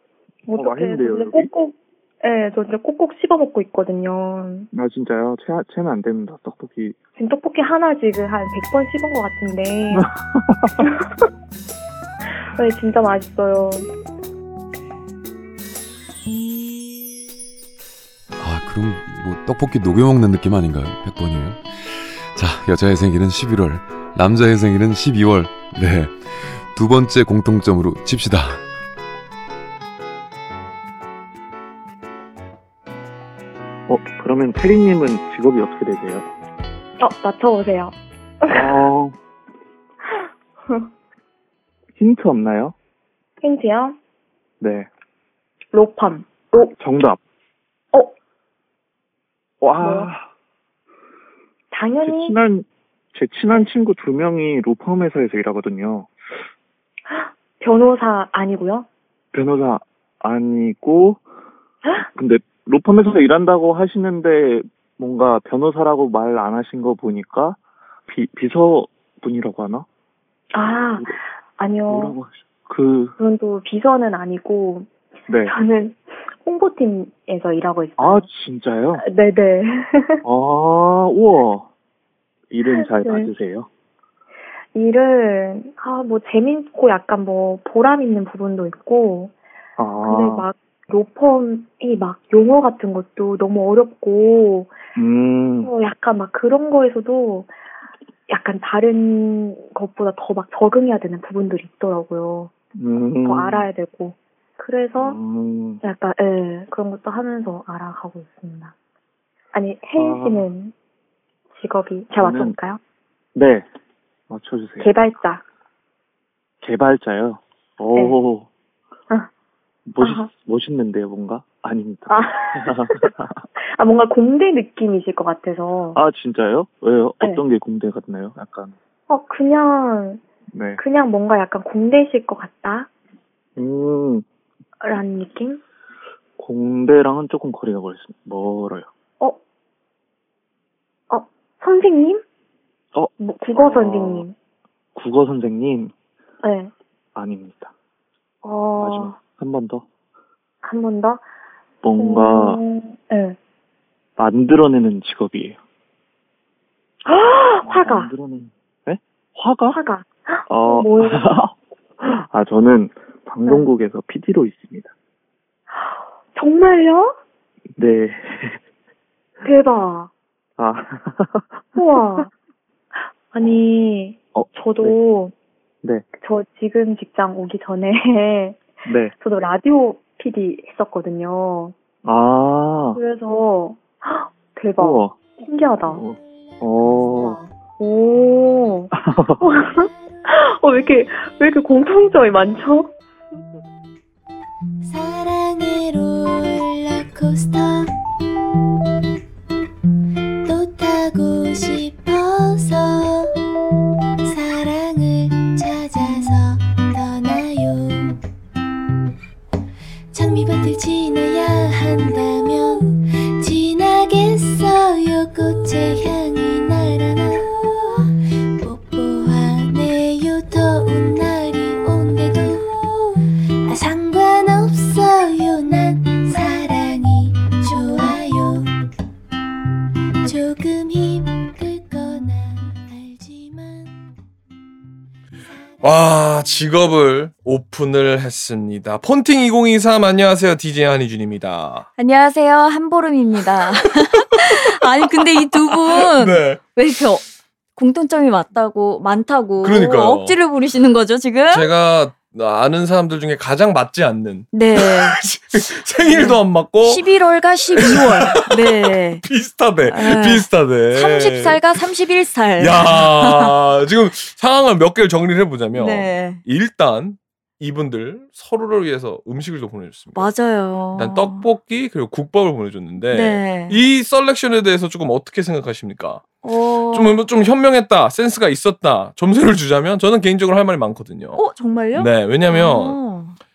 맛있는데요, 진짜 여기? 꼭꼭, 예, 저 진짜 꼭꼭 씹어 먹고 있거든요. 아 진짜요? 채, 채는 안 됩니다. 떡볶이. 지금 떡볶이 하나 지금 한 100번 씹은 것 같은데. 네, 진짜 맛있어요. 아, 그럼 뭐 떡볶이 녹여 먹는 느낌 아닌가요? 100번이에요. 자, 여자의 생일은 11월, 남자의 생일은 12월. 네. 두 번째 공통점으로 칩시다. 어 그러면 테리님은 직업이 어떻게 되세요? 어, 맞춰보세요. 어 힌트 없나요? 힌트요? 네. 로펌. 정답. 어? 와. 제 당연히 친한 제 친한 친구 두 명이 로펌 회사에서 일하거든요. 변호사 아니고요. 변호사 아니고 근데 로펌에서 일한다고 하시는데 뭔가 변호사라고 말 안 하신 거 보니까 비 비서분이라고 하나? 아, 아니요. 음. 뭐라고 하시? 그 저는 또 비서는 아니고 네. 저는 홍보팀에서 일하고 있어요. 아 진짜요? 네네. 아 우와 이름 잘 네. 맞으세요? 일은 아 뭐 재밌고 약간 뭐 보람 있는 부분도 있고 아 근데 막 로펌이 막 용어 같은 것도 너무 어렵고 음. 어, 약간 막 그런 거에서도 약간 다른 것보다 더 막 적응해야 되는 부분들이 있더라고요. 음. 더 알아야 되고 그래서 음. 약간 예 그런 것도 하면서 알아가고 있습니다. 아니 혜인 아. 씨는 직업이 제가 저는- 맞춰볼까요? 네 맞춰주세요. 개발자. 개발자요. 오. 네. 아. 멋있, 아하. 멋있는데요, 뭔가? 아닙니다. 아, 아, 뭔가 공대 느낌이실 것 같아서. 아, 진짜요? 왜요? 네. 어떤 게 공대 같나요? 약간, 어, 그냥, 네. 그냥 뭔가 약간 공대실 것 같다? 음, 라는 느낌? 공대랑은 조금 거리가 멀, 멀어요. 선생님? 어? 뭐, 국어 어. 선생님. 국어 선생님? 네. 아닙니다. 어, 마지막. 한 번 더. 한 번 더? 뭔가 음, 네. 만들어내는 직업이에요. 아, 화가. 만들어내는. 네? 화가? 화가. 어, 뭐예요? 아, 저는 네. 방송국에서 PD로 있습니다. 정말요? 네. 대박. 아, 우와. 아니, 어, 저도 네. 네. 저 지금 직장 오기 전에 네. 저도 라디오 PD 했었거든요. 아, 어. 그래서 헉, 대박. 우와. 신기하다. 어, 어. 오. 어, 왜 이렇게 왜 이렇게 공통점이 많죠? 사랑의 롤러코스터 또 타고 싶어서 사랑을 찾아서 떠나요 장미밭을 지나야 한다면 지나겠어요 꽃의 향이 날아나 뽀뽀하네요 더운 날이 온데도 아, 상관없어요 난 사랑이 좋아요 조금 힘들 거나 알지만 와 직업을 오픈을 했습니다. 폰팅 2023 안녕하세요 DJ 한희준입니다. 안녕하세요. 한보름입니다. 아니 근데 이 두 분 왜 네. 이렇게 어- 공통점이 맞다고 많다고 그러니까요. 억지를 부리시는 거죠, 지금? 제가 아는 사람들 중에 가장 맞지 않는 네. 생일도 안 맞고 11월과 12월. 네. 비슷하대 네. 비슷하대. 30살과 31살. 야 지금 상황을 몇 개를 정리를 해보자면 네. 일단 이분들 서로를 위해서 음식을 또 보내줬습니다. 맞아요. 일단 떡볶이 그리고 국밥을 보내줬는데 네. 이 셀렉션에 대해서 조금 어떻게 생각하십니까? 어... 좀, 뭐, 좀 현명했다, 센스가 있었다, 점수를 주자면 저는 개인적으로 할 말이 많거든요. 어, 정말요? 네, 왜냐면, 어.